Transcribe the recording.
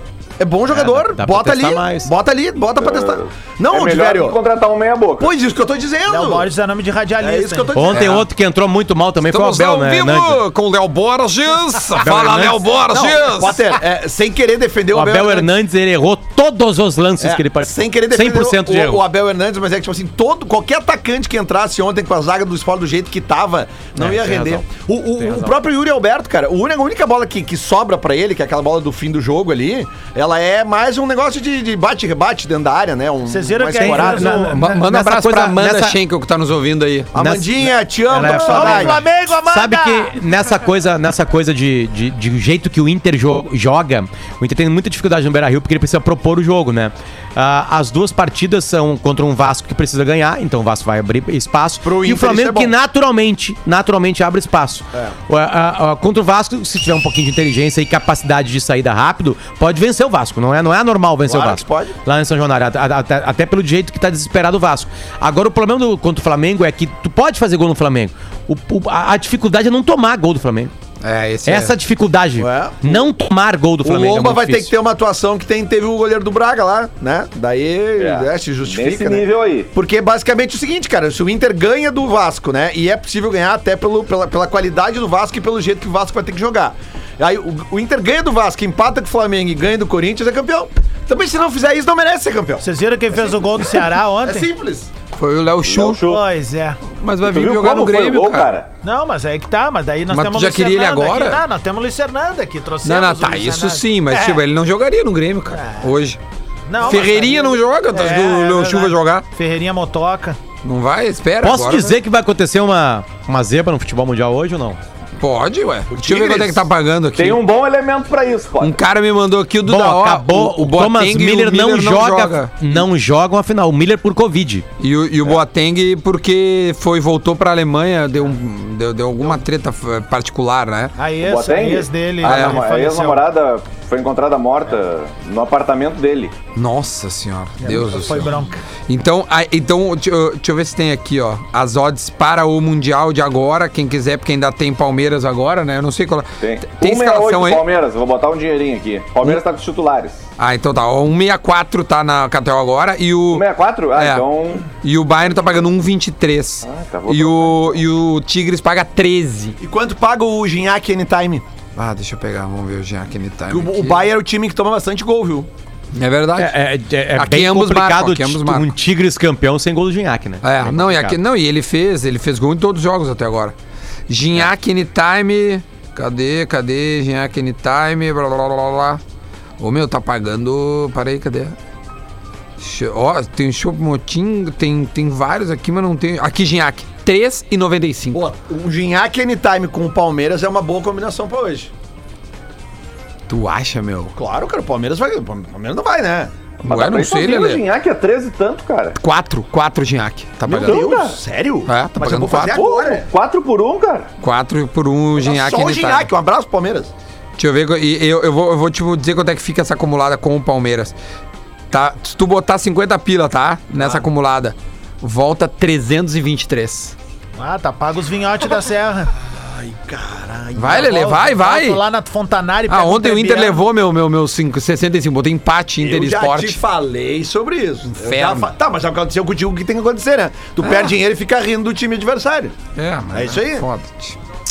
É bom jogador. dá- dá pra bota, ali, testar mais. bota ali, bota pra testar. Não, é o melhor Diverio. que contratar um meia-boca. Pois isso que eu tô dizendo. Léo Borges é nome de radialista. É isso que eu tô hein? dizendo. Ontem outro que entrou muito mal também Estamos foi o ao Abel, né? vivo Hernandes? com o Léo Borges. Fala, Hernandes. Léo Borges. Não, Potter, é, sem querer defender O Abel Hernandes, ele errou todos os lances É, que ele participou. Sem querer defender 100% de o, o erro. Abel Hernandes, mas é que, tipo assim, todo, qualquer atacante que entrasse ontem com a zaga do Sport do jeito que tava, não É, ia tem render. razão. O, o- Tem o razão. próprio Yuri Alberto, cara, o único- a única bola que, que sobra pra ele, que é aquela bola do fim do jogo ali, ela é mais um negócio de, de bate-rebate dentro da área, né? Um, Vocês viram mais que é né? aí temporada. fez o- Ma- Manda um Né, nessa abraço coisa- pra Amanda nessa- Schenkel que tá nos ouvindo aí. Amandinha, te amo, Ela tô é com foda. Olha o saudade. Flamengo, Amanda! Sabe que nessa coisa, nessa coisa de, de, de jeito que o Inter jo- joga, o Inter tem muita dificuldade no Beira Rio porque ele precisa propor o jogo, né? Ah, as duas partidas são contra um Vasco que precisa ganhar, então o Vasco vai abrir espaço. Pro e Inter, o Flamengo isso é bom. que naturalmente, naturalmente abre espaço. É. Ah, ah, ah, contra o Vasco, se tiver um pouquinho de inteligência e capacidade de saída rápido, pode vencer o Vasco. Não é, não é anormal vencer Claro o que Vasco. pode. Lá em São Januário, at- at- até, até pelo jeito que tá desesperado o Vasco. Agora, o problema do, contra o Flamengo é que tu pode fazer gol no Flamengo. O- o- a, a dificuldade é não tomar gol do Flamengo. É, esse Essa é. dificuldade. Não tomar gol do Flamengo. O é Lomba muito vai ter que difícil. ter uma atuação que tem, teve o goleiro do Braga lá, né? Daí É. é, se justifica. Nesse né? nível aí. Porque basicamente é o seguinte, cara, se o Inter ganha do Vasco, né? E é possível ganhar até pelo, pela, pela qualidade do Vasco e pelo jeito que o Vasco vai ter que jogar. Aí o, o Inter ganha do Vasco, empata com o Flamengo e ganha do Corinthians, é campeão. Também se não fizer isso, não merece ser campeão. Vocês viram quem fez o gol do Ceará ontem? É simples. Foi o Léo Chu. Pois é. Mas vai Tu vir viu Então, jogar no como foi o Grêmio, gol, cara. cara? Não, mas aí que tá, mas daí nós Mas temos tu já Luiz queria ele Fernando agora? Aqui, tá? Não, nós temos o Luiz Fernando aqui, trouxemos Não, não, o tá, Luiz isso Fernando. sim, mas É. tipo, ele não jogaria no Grêmio, cara, hoje. Não, mas Ferreirinha daí- não joga, tá? o Leão verdade. Chu vai jogar. Ferreirinha motoca. Não vai? Espera. Posso agora, dizer que vai acontecer uma, uma zebra no futebol mundial hoje ou não? né? Pode, ué. Deixa eu ver quanto é que tá pagando aqui. Tem um bom elemento pra isso, pô. Um cara me mandou aqui o do Bom, Daó, acabou. O, Boateng Thomas e o Miller, não, joga, Não jogam a final. O Miller por Covid. E o, e o Boateng, porque foi, voltou pra Alemanha, deu, um- deu, deu alguma treta f- particular, né? A O ex, a Boateng? ex dele. né, A ele namo- a faleceu. ex-namorada foi encontrada morta no apartamento dele. Nossa senhora, Deus do Foi céu. bronca. Então, a- então deixa eu- deixa eu ver se tem aqui, ó. As odds para o Mundial de agora. Quem quiser, porque ainda tem Palmeiras agora, né? Eu não sei qual. Tem, Um tem escalação aí? Palmeiras, vou botar um dinheirinho aqui. Palmeiras tá com os titulares. Ah, então tá. ó, 1,64 tá na KTO agora. E o. 64? Ah, É. então. E o Bayern tá pagando 1,23. tá bom. e, o, e o Tigres paga 13. E quanto paga o Ginhaque Anytime? Ah, deixa eu pegar, vamos ver o Jean aqui. O, o Bayern é o time que toma bastante gol, viu? É verdade. É, é, é, é Aqui bem ambos complicado marcam, aqui ti- ambos marcam. um Tigres campeão sem gol do Gignac, né? É, Bem não, e complicado. aqui, não, e ele fez, ele fez gol em todos os jogos até agora. Ginhaque Anytime. Cadê? Cadê? Ginhaque Anytime, blá blá blá blá blá. Ô meu, tá pagando. Peraí, cadê? Deixa- Ó, tem Chopomotim, tem, tem vários aqui, mas não tem. Aqui, Ginhaque, 3,95. Pô, o Ginhaque Anytime com o Palmeiras é uma boa combinação pra hoje. Tu acha, meu? Claro, cara, o Palmeiras vai. O Palmeiras não vai, né? Ué, tá não sei, O Lelê. Ginhaque é 13 e tanto, cara. 4, 4 Ginhaque. Tá pagando. Deus, cara. sério? É, tá Mas eu pagando vou fazer 4. agora. 4 por 1, cara. 4 por 1 um, Ginhaque Só o Anytime. Ginhaque, um abraço, Palmeiras. Deixa eu ver. co- e Eu, eu vou, eu vou te dizer quanto é que fica essa acumulada com o Palmeiras. Tá, se tu botar 50 pila, tá? Nessa acumulada. Volta 323. Ah, tá pago os vinhotes da serra. Tá Vai, Lele, vai, vai. Volto Lá na Fontanari. Ah, pego um ontem o Inter Trebiano. levou meu, meu, meu cinco- 65. Botei empate Inter eu já te Esporte. falei sobre isso. Eu Inferno. Ah. já fa- Tá, mas aconteceu contigo o que tem que acontecer, né? Tu perde dinheiro e fica rindo do time adversário. É, mas É isso aí. Foda.